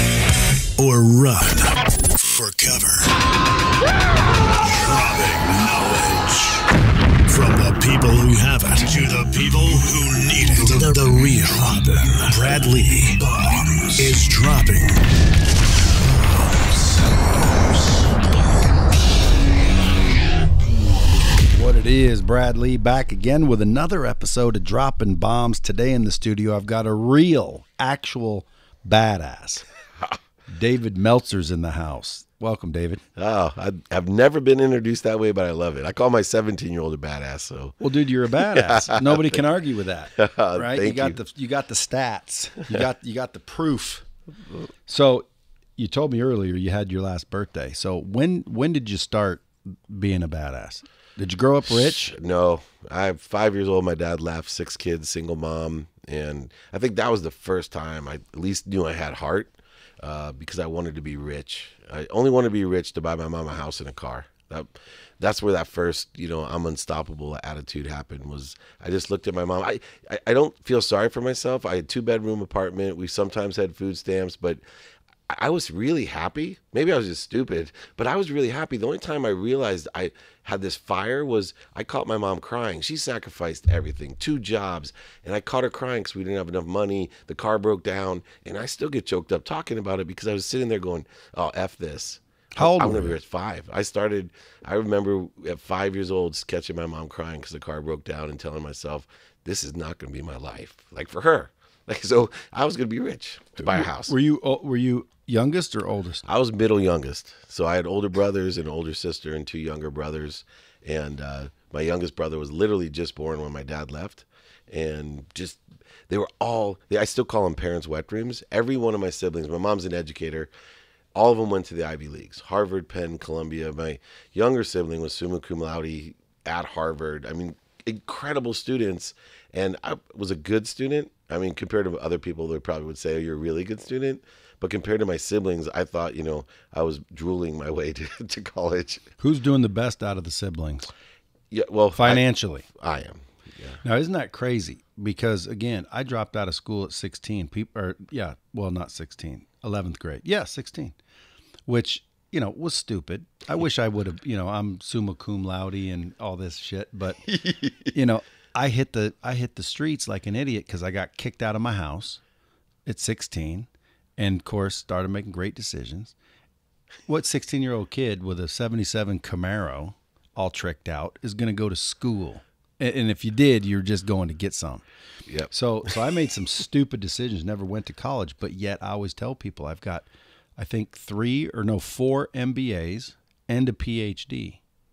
or run for cover. Dropping knowledge from the people who have it to the people who need it. The, the real Brad Lea is dropping. What it is, Brad Lea back again with another episode of Dropping Bombs. Today in the studio, I've got a real, actual badass. David Meltzer's in the house. Welcome, David. Oh, I, I've never been introduced that way, but I love it. I call my 17 year old a badass. So Well, dude, you're a badass. Nobody can argue with that, oh, right? you got you. the you got the stats. You got you got the proof. So, you told me earlier you had your last birthday. So when when did you start being a badass? Did you grow up rich? no, I'm five years old. My dad left, six kids, single mom, and I think that was the first time I at least knew I had heart uh, because I wanted to be rich. I only wanted to be rich to buy my mom a house and a car. That that's where that first you know I'm unstoppable attitude happened. Was I just looked at my mom. I I, I don't feel sorry for myself. I had two bedroom apartment. We sometimes had food stamps, but I was really happy. Maybe I was just stupid, but I was really happy. The only time I realized I had this fire was I caught my mom crying. She sacrificed everything, two jobs, and I caught her crying because we didn't have enough money. The car broke down, and I still get choked up talking about it because I was sitting there going, "Oh, f this." How old gonna you? at five. I started. I remember at five years old catching my mom crying because the car broke down and telling myself, "This is not going to be my life." Like for her, like so, I was going to be rich to uh, buy a house. Were you uh, were you youngest or oldest? I was middle youngest, so I had older brothers, and older sister, and two younger brothers. And uh, my youngest brother was literally just born when my dad left, and just they were all. I still call them parents' wet dreams. Every one of my siblings. My mom's an educator. All of them went to the Ivy Leagues: Harvard, Penn, Columbia. My younger sibling was summa cum laude at Harvard. I mean, incredible students, and I was a good student. I mean, compared to other people, they probably would say, "Oh, you're a really good student." But compared to my siblings, I thought, you know, I was drooling my way to, to college. Who's doing the best out of the siblings Yeah, well, financially? I, I am. Yeah. Now, isn't that crazy? Because again, I dropped out of school at 16. People, or yeah, well, not 16, 11th grade. Yeah, 16, which you know was stupid. I wish I would have. You know, I'm summa cum laude and all this shit, but you know, I hit the I hit the streets like an idiot because I got kicked out of my house at 16, and of course started making great decisions. What 16 year old kid with a 77 Camaro, all tricked out, is going to go to school? And and if you did, you're just going to get some. Yep. So, so I made some stupid decisions. Never went to college, but yet I always tell people I've got, I think three or no four MBAs and a PhD.